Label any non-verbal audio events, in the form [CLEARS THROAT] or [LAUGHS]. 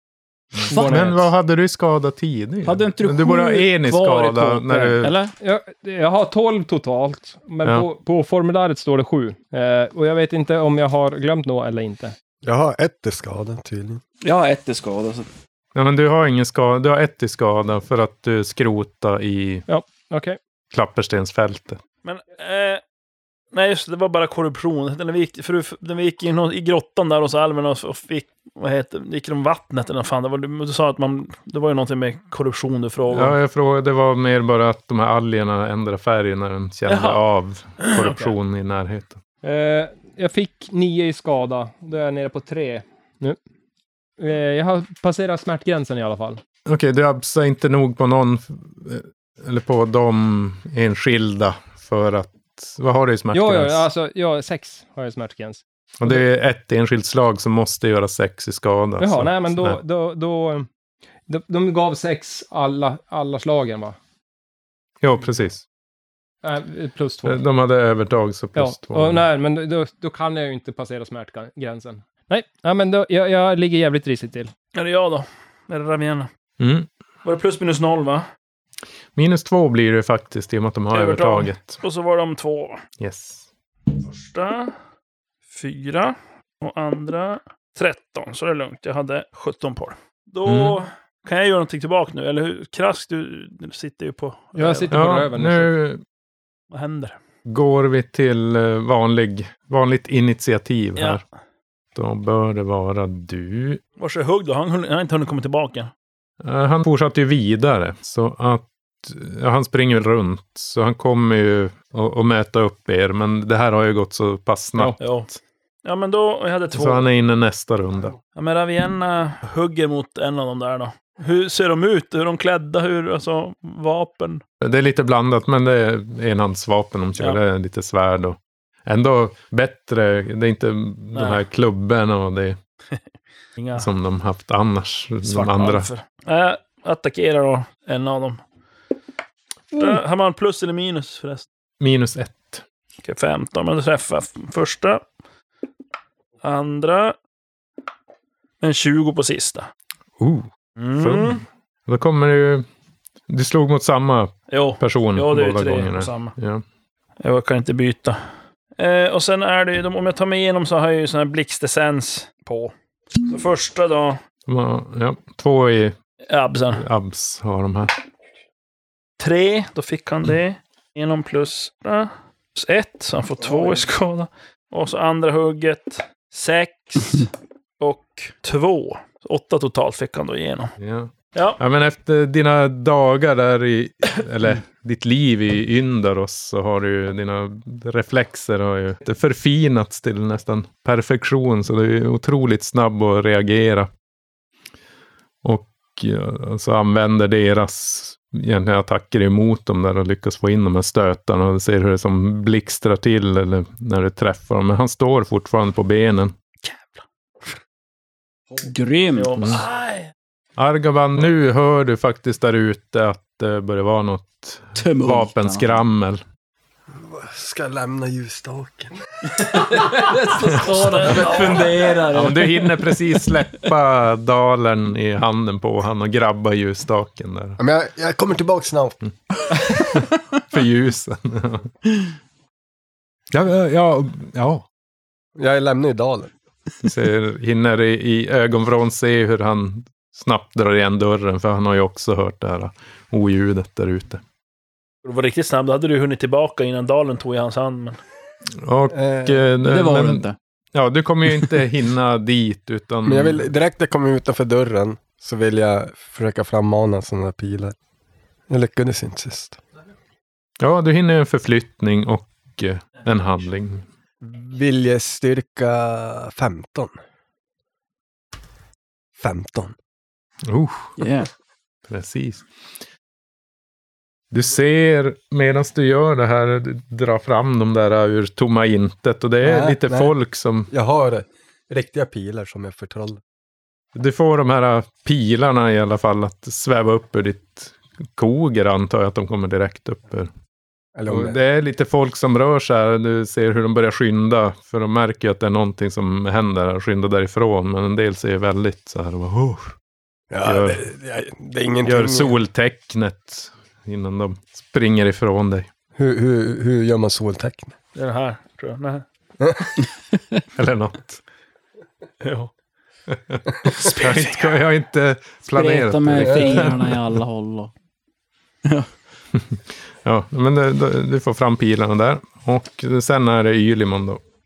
Var det Men ett? vad hade du i skada tidigare? Hade inte du du borde ha sju en i kvar i skada kåpor, när du Eller? Jag, jag har 12 totalt, men Ja. på, på formuläret står det 7. Eh, och jag vet inte om jag har glömt något eller inte. Jag har ett i skada tydligen. Jag har ett i skada. Så. Nej, men du har ingen skada. Du har ett i skada för att du skrota i Okej. klapperstensfältet. Men, eh, nej just det, det var bara korruption. Den vi gick, för, den vi gick in i grottan där hos alverna och, och fick, vad heter det, gick de vattnet eller vad fan det var. Du, du sa att man, det var ju någonting med korruption du frågade. Ja, jag frågade, det var mer bara att de här algerna ändrade färg när de kände Jaha. [CLEARS THROAT] av korruption i närheten. Eh, jag fick 9 i skada. Då är jag nere på 3 nu. Eh, jag har passerat smärtgränsen i alla fall. Okej, du absar inte nog på någon, eh, eller på de enskilda för att, vad har du i Jo, smärtgräns? jo, alltså, ja, sex har jag i smärtgräns. Och det är ett enskilt slag som måste göra sex i skada. Jaha, så- nej men då, Alltså, nej. då, då, de, de gav sex alla, alla slagen va? Jo, precis. Äh, plus två. De hade övertag, så ja. Eh, plus två. Och, nej, men då, då kan jag ju inte passera smärtgränsen. Nej, nej men då, jag, jag ligger jävligt risigt till. Är det jag då? Eller ravierna. Mm. Var det plus minus noll va? Minus två blir det faktiskt i och med att de har Övertag. övertaget. Och så var de två. Yes. Första fyra och andra 13. Så det är lugnt. Jag hade 17 par. Då Mm. kan jag göra någonting tillbaka nu. Eller hur? Krask, du du sitter ju på... Jag sitter på Ja, röven nu. nu Vad händer? går vi till eh, vanlig, vanligt initiativ Ja. här. Då bör det vara du. Vars är hugg då? Han hunn- han har inte hunnit komma tillbaka. Eh, Han fortsatte ju vidare, så att ja, han springer väl runt. Så han kommer ju att, att möta upp er, men det här har ju gått så pass snabbt. Ja. Ja, men då... Jag hade två. så han är inne nästa runda. Ja, men Ravienna hugger mot en av dem där då. Hur ser de ut? Hur är de klädda? Hur, alltså, vapen? Det är lite blandat, men det är enhandsvapen de kör. Ja. Det är lite svärd och ändå bättre. Det är inte de här klubborna och det Inga som de haft annars. svarta de andra. alfer. Jag Äh, attackerar då en av dem. Där har man plus eller minus förresten? Minus ett. Okej, 15, men då träffar jag första. Andra. En 20 på sista. Oh, Mm. full. Då kommer det ju... Du slog mot samma Jo, person ja, det är ju båda tre gångerna. på samma. Ja. Jag kan inte byta. Eh, och sen är det ju, de- om jag tar mig igenom så har jag ju sån här blixtessens på. Så första då, De har- Ja, två i absen. abs har de här. Tre, då fick han det. Genom plus eh, plus ett, så han får två i skada. Och så andra hugget, sex och två. Så åtta totalt fick han då igenom. Ja. Ja. men efter dina dagar där i, eller ditt liv i Yndaros så har du ju, dina reflexer har ju förfinats till nästan perfektion. Så du är otroligt snabb att reagera. Och ja, så använder deras egentligen attacker emot dem där och lyckas få in de här stötarna. Och du ser hur det som blixtrar till eller när du träffar dem. Men han står fortfarande på benen. Grymt! Jag bara, Mm. aj! Argaban, nu hör du faktiskt där ute att det börjar vara något Tumult. [LAUGHS] vapenskrammel. Ska jag lämna ljusstaken? Funderar. Ja, men du hinner precis släppa dalen i handen på han och grabba ljusstaken där. Ja, men jag, jag kommer tillbaka snabbt. För ljusen. [LAUGHS] Ja, ja, ja. Jag lämnar ju dalen. Du ser, hinner i, i ögonvrån se hur han snabbt drar igen dörren, för han har ju också hört det här oljudet där ute. Du var riktigt snabb, då hade du hunnit tillbaka innan dalen tog i hans hand. Men... Och, Eh, eh, Det var men- det inte. Ja, du kommer ju inte hinna dit, utan... [LAUGHS] Men jag vill, direkt när jag kommer utanför dörren så vill jag försöka frammana sådana pilar. Jag lyckades inte sist. Ja, du hinner en förflyttning och eh, en handling. Viljestyrka 15. 15. Oh, Yeah. precis. Du ser, medan du gör det här, du drar fram de där ur tomma intet. Och det är Nej, lite nej. folk som... Jag har eh, riktiga pilar som jag förtrollar. Du får de här pilarna i alla fall att sväva upp ur ditt koger, antar jag att de kommer direkt upp ur. Eller Och om det det, är lite folk som rör sig här. Du ser hur de börjar skynda. För de märker ju att det är någonting som händer här. Skynda därifrån. Men en del ser väldigt så här. och bara, "Oh." ja, gör- det, det, det är ingenting. Gör soltecknet innan de springer ifrån dig. Hur, hur, hur gör man soltecken? Det är det här, tror jag. Nej. Eller något. Ja. [LAUGHS] Jag har inte, jag har inte planerat Spreta [LAUGHS] med det. fingrarna i alla håll. Och... Ja, men det, det, du får fram pilarna där. Och sen är det Ylimon då.